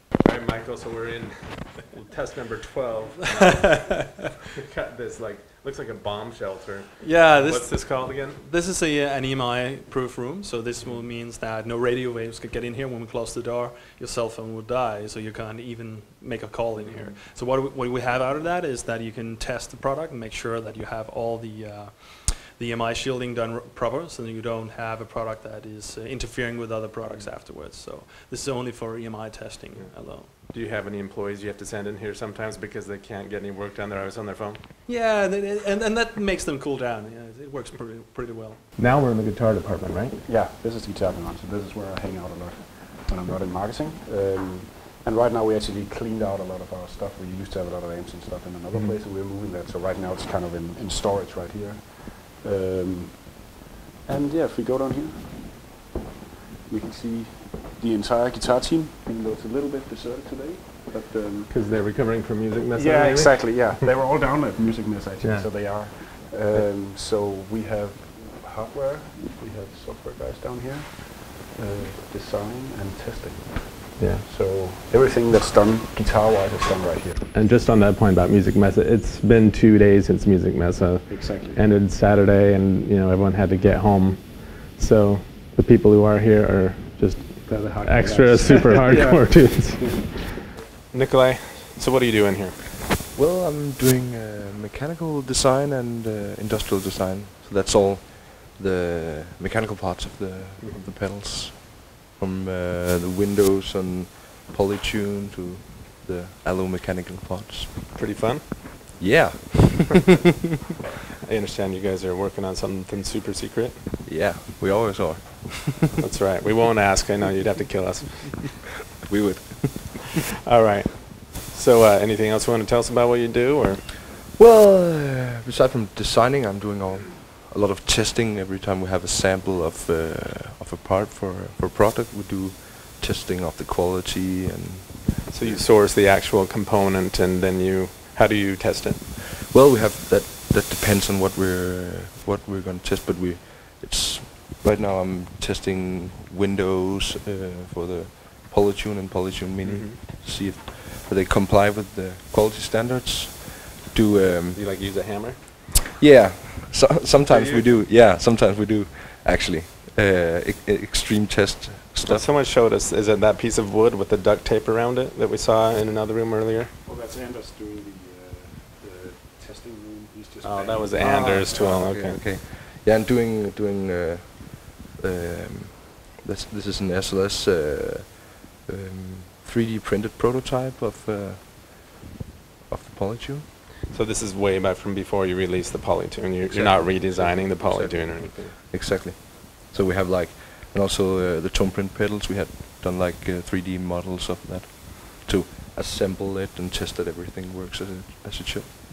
All right, Michael, so we're in test number 12. Cut this, like, looks like a bomb shelter. Yeah, What's this this called again? this is a, an EMI proof room, so this will means that no radio waves could get in here when we close the door. Your cell phone would die, so you can't even make a call in here. So what we, what we have out of that is that you can test the product and make sure that you have all the uh, the EMI shielding done r- proper, so that you don't have a product that is uh, interfering with other products afterwards. So this is only for EMI testing alone. Do you have any employees you have to send in here sometimes because they can't get any work done? They're always on their phone? Yeah, th- th- and, and that makes them cool down. Yeah, it works pretty, pretty well. Now we're in the guitar department, right? Yeah, this is Guitar Command, so this is where I hang out a lot when I'm not in marketing. Um, and right now we actually cleaned out a lot of our stuff. We used to have a lot of amps and stuff in another Mhm. place, and we're moving that. So right now it's kind of in, in storage right here. Um, and yeah, if we go down here, we can see the entire guitar team, even though it's a little bit deserted today. But um, Because they're recovering from Musikmesse. yeah, exactly. Yeah, they were all down at Musikmesse actually, Yeah. so they are. Um, so we have hardware, we have software guys down here, uh, design and testing. Yeah. So everything that's done guitar-wise is done right here. And just on that point about Musikmesse, it's been two days since Musikmesse Exactly. ended Saturday, and you know everyone had to get home. So the people who are here are just They're the hardcore extra guys. super hardcore dudes. Nikolai, so what are you doing here? Well, I'm doing uh, mechanical design and uh, industrial design. So that's all the mechanical parts of the of the pedals, from uh, the windows and polytune to the allo mechanical parts. Pretty fun. Yeah, I understand you guys are working on something super secret. yeah, we always are. That's right. We won't ask. I know you'd have to kill us. We would. All right. So, uh, anything else you want to tell us about what you do, or Well, uh, aside from designing, I'm doing all, a lot of testing every time we have a sample of uh, of a part for for a product. We do testing of the quality and so you source the actual component and then you how do you test it? Well, we have that. That depends on what we're what we're going to test. But we, it's right now. I'm testing Windows uh, for the Polytune and Polytune Mini. Mhm. See if they comply with the quality standards. Do um, Do you like use a hammer? yeah. So, sometimes we do. Yeah, sometimes we do. Actually, uh, e- extreme test stuff. someone showed us. Is it that piece of wood with the duct tape around it that we saw in another room earlier? Well, that's Anders doing the, uh, the testing room. He's just Oh, that banging. was Anders too. Ah, okay. okay. Yeah, I'm doing doing. Uh, um, this this is an SLS uh, um, 3D printed prototype of uh, of the Polytune. So this is way back from before you released the Polytune. You're, Exactly. you're not redesigning the Exactly. Polytune or anything. Exactly. So we have like, and also uh, the tone print pedals. We had done like uh, 3D models of that to assemble it and test that everything works as it as it should.